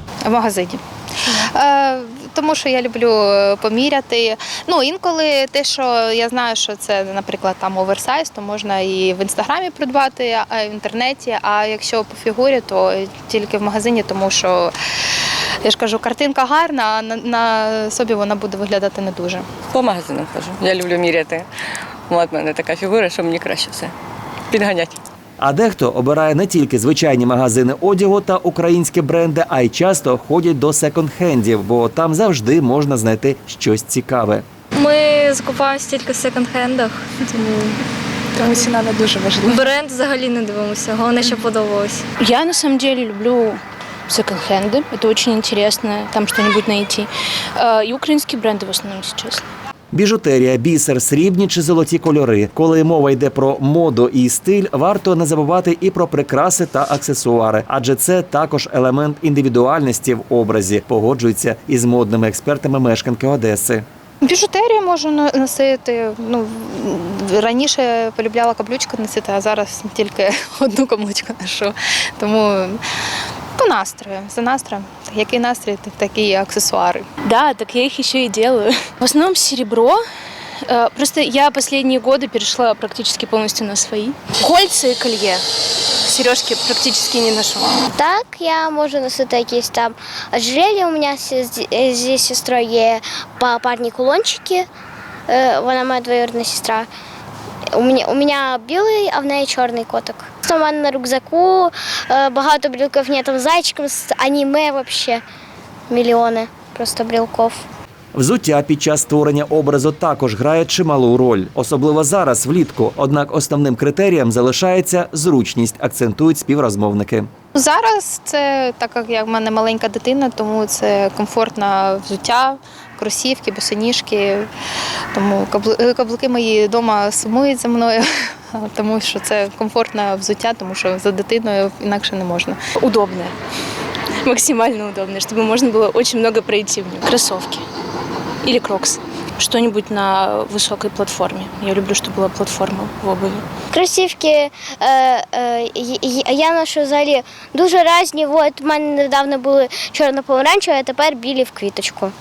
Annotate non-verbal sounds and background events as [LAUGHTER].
В магазині. Е, тому що я люблю е, поміряти. Ну, інколи те, що я знаю, що це, наприклад, там оверсайз, то можна і в інстаграмі придбати, а в інтернеті. А якщо по фігурі, то тільки в магазині, тому що я ж кажу, картинка гарна, а на, на собі вона буде виглядати не дуже. По магазинам хожу. Я люблю міряти. От мене така фігура, що мені краще все. Підганять. А дехто обирає не тільки звичайні магазини одягу та українські бренди, а й часто ходять до секонд-хендів, бо там завжди можна знайти щось цікаве. Ми закупаємося тільки в секонд-хендах, тому Тому ціна не дуже важлива. бренд взагалі не дивимося. Головне, що подобалось. Я, на самом деле, люблю секонд-хенды. Это очень интересно, там что-нибудь найти. И украинские бренды в основном сейчас. Біжутерія, бісер, срібні чи золоті кольори. Коли мова йде про моду і стиль, варто не забувати і про прикраси та аксесуари, адже це також елемент індивідуальності в образі, погоджується із модними експертами мешканки Одеси. Біжутерію можу носити. Ну раніше полюбляла каблучку носити, а зараз тільки [LAUGHS] одну каблучку ношу. Тому Ну, По настрою, за настроем. Який настрій, такие і аксесуари. Да, так я их еще и делаю. В основном серебро. Просто я последние годы перешла практически полностью на свои. Кольца и колье. Сережки практически не ношу. Так, я можу носити якісь там ожерелья. У мене зі сестрою є парни кулончики. Вона моя двоюродна сестра. У меня у меня белый, а в неї чорний котик. Мене на рюкзаку е, багато брілків, ні, там зайчиком з аніме взагалі мільйони просто брілков. Взуття під час створення образу також грає чималу роль, особливо зараз, влітку. Однак основним критерієм залишається зручність, акцентують співрозмовники. Зараз це так як я в мене маленька дитина, тому це комфортне взуття, кросівки, босоніжки. Тому каблуки мої вдома сумують за мною, [LAUGHS] тому що це комфортне взуття, тому що за дитиною інакше не можна. Удобное. Максимально удобное, чтобы можно было очень много пройти в нем. Кроссовки. Или крокс что-нибудь на высокой платформе. Я люблю, чтобы была платформа в обуви. Кросівки е, э, е, э, я ношу взагалі дуже різні. От в мене недавно були чорно-помаранчеві, а тепер білі в квіточку.